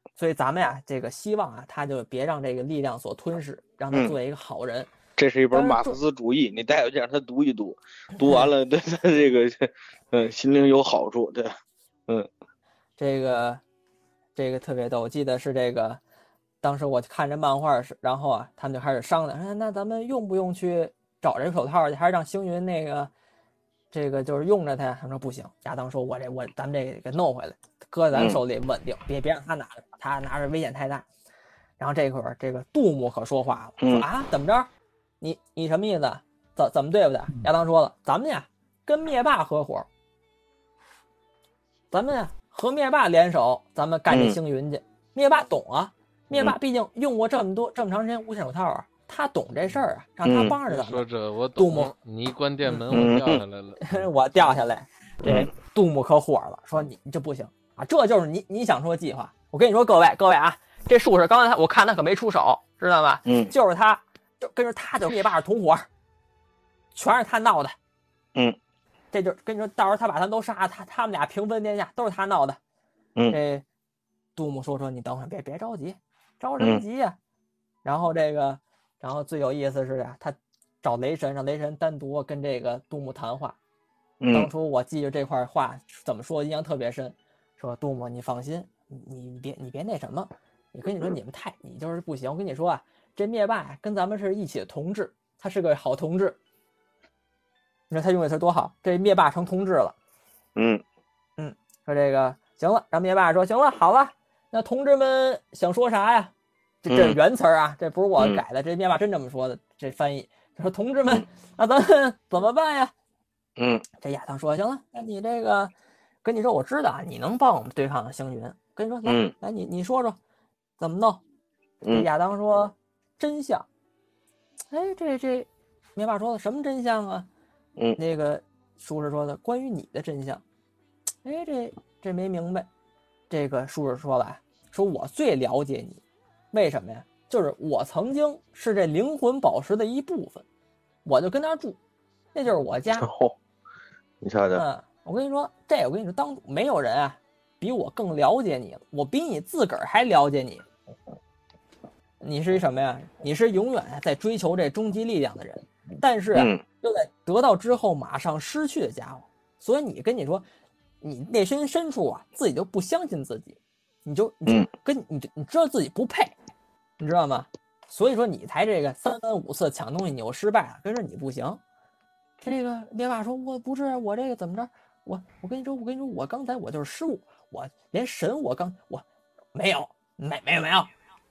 所以咱们呀、这个希望啊，他就别让这个力量所吞噬，让他嗯做一个好人。这是一本当然马克思主义，你带回去让他读一读，读完了对他这个，嗯，心灵有好处，对，这个这个特别逗，我记得是这个，当时我看这漫画是，然后啊，他们就开始商量，说那咱们用不用去找这个手套去，还是让星云那个这个就是用着它呀？他说不行，亚当说我这我咱们这个给弄回来，搁在咱们手里稳定，别别让他拿着，他拿着危险太大。然后这会儿这个杜牧可说话了，说嗯啊怎么着？你你什么意思？怎怎么对付的？亚当说了，咱们呀跟灭霸合伙，咱们呀和灭霸联手，咱们干这嗯星云去。灭霸懂啊，灭霸毕竟用过这么多这么长时间无线手套啊，他懂这事儿啊，让他嗯帮着咱说们。着我杜懂牧，你一关店门，嗯我掉下来了。 我掉下来，这嗯杜牧可火了，说你你这不行啊，这就是你你想说计划。我跟你说，各位各位啊，这术士刚才他我看他可没出手，知道吗？嗯就是他，就跟着他就是灭霸是同伙，全是他闹的。嗯，这就是跟你说，到时候他把他们都杀了，他他们俩平分天下，都是他闹的。嗯这杜牧说说你等会儿别别着急，着什嗯么急呀、然后这个，然后最有意思是啊，他找雷神，让雷神单独跟这个杜牧谈话。当嗯初我记着这块话怎么说，印象特别深。说杜牧，你放心，你你别你别那什么，我跟你说，你们太你就是不行。我跟你说啊，这灭霸呀跟咱们是一起的同志，他是个好同志。你说他用这词儿多好，这灭霸成同志了。嗯说这个行了，然后灭霸说行了，好了，那同志们想说啥呀？这这嗯是原词儿啊，这不是我嗯改的，这灭霸真这么说的。这翻译他说同志们，那咱们 怎么办呀？嗯这亚当说：“行了，那你这个，跟你说，我知道啊，你能帮我们对抗星云。跟你说，来、嗯来，你你说说，怎么弄？”这嗯亚当说：“真相。”哎，这这，灭霸说了什么真相啊？嗯那个术士说的关于你的真相。哎，这这没明白。这个术士说了啊，说我最了解你，为什么呀？就是我曾经是这灵魂宝石的一部分，我就跟那儿住，那就是我家。然后你瞧瞧，嗯，我跟你说，这我跟你说，当没有人啊，比比我更了解你了，我比你自个儿还了解你。你是一什么呀？你是永远在追求这终极力量的人，但是啊嗯又在得到之后马上失去的家伙。所以你跟你说，你内心深处啊，自己就不相信自己，你就你就嗯跟你就你知道自己不配，你知道吗？所以说你才这个三番五次抢东西你又失败了，跟着你不行。这个灭霸说：“我不是啊我这个怎么着？我我跟你说，我跟你说，我刚才我就是失误，我连神我刚我没有没没有没有。”